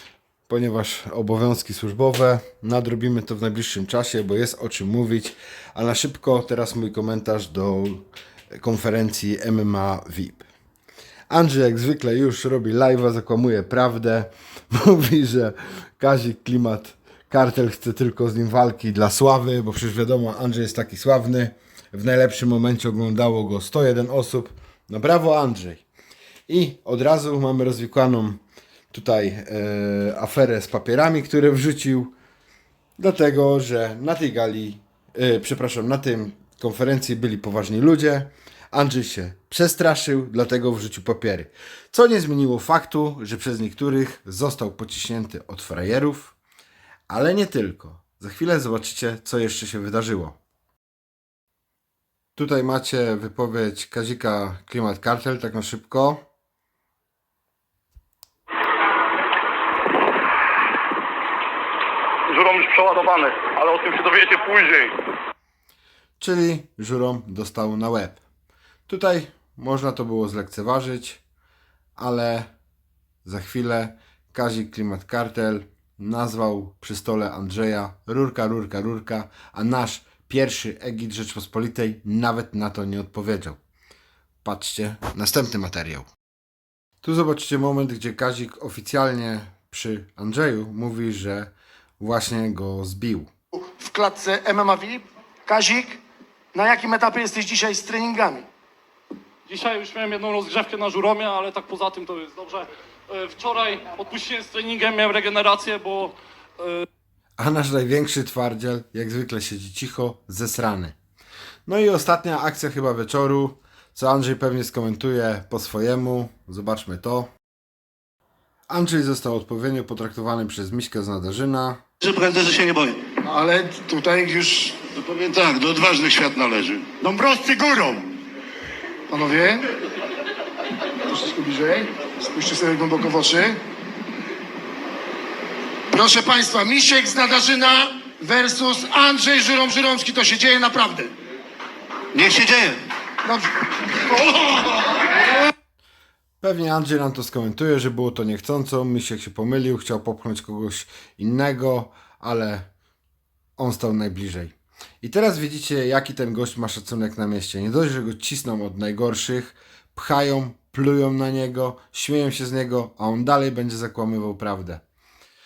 ponieważ obowiązki służbowe. Nadrobimy to w najbliższym czasie, bo jest o czym mówić. A na szybko teraz mój komentarz do konferencji MMA VIP. Andrzej jak zwykle już robi live'a, zakłamuje prawdę. Mówi, że Kazik Klimat Kartel chce tylko z nim walki dla sławy, bo przecież wiadomo, Andrzej jest taki sławny. W najlepszym momencie oglądało go 101 osób. No brawo Andrzej. I od razu mamy rozwikłaną tutaj e, aferę z papierami, które wrzucił. Dlatego, że na tej gali, e, przepraszam, na tym konferencji byli poważni ludzie. Andrzej się przestraszył, dlatego wrzucił papiery. Co nie zmieniło faktu, że przez niektórych został pociśnięty od frajerów, ale nie tylko. Za chwilę zobaczycie, co jeszcze się wydarzyło. Tutaj macie wypowiedź Kazika Klimat Kartel, tak na szybko. Żurom już przeładowany, ale o tym się dowiecie później. czyli żurom dostał na łeb. Tutaj można to było zlekceważyć, ale za chwilę Kazik Klimat Kartel nazwał przy stole Andrzeja rurka, rurka, rurka, a nasz pierwszy Egid Rzeczpospolitej nawet na to nie odpowiedział. Patrzcie, następny materiał. Tu zobaczycie moment, gdzie Kazik oficjalnie przy Andrzeju mówi, że właśnie go zbił. w klatce MMA VIP. Kazik, na jakim etapie jesteś dzisiaj z treningami? Dzisiaj już miałem jedną rozgrzewkę na żuromie, ale tak poza tym to jest dobrze. E, Wczoraj odpuściłem z treningiem, miałem regenerację, bo A nasz największy twardziel, jak zwykle siedzi cicho, zesrany. No i ostatnia akcja chyba wieczoru, co Andrzej pewnie skomentuje po swojemu. Zobaczmy to. Andrzej został odpowiednio potraktowany przez Miśka z Nadarzyna. że że się nie boję. No, ale tutaj już To powiem tak, do odważnych świat należy. Dąbrowscy górą! panowie, troszeczkę bliżej, spójrzcie sobie głęboko w oczy. Proszę państwa, Misiek z Nadarzyna versus Andrzej Żyrom-Żyromski. To się dzieje naprawdę. Niech się dzieje. Dobrze. Pewnie Andrzej nam to skomentuje, że było to niechcąco, Misiek się pomylił, chciał popchnąć kogoś innego, ale on stał najbliżej. I teraz widzicie, jaki ten gość ma szacunek na mieście. Nie dość, że go cisną od najgorszych, pchają, plują na niego, śmieją się z niego, a on dalej będzie zakłamywał prawdę.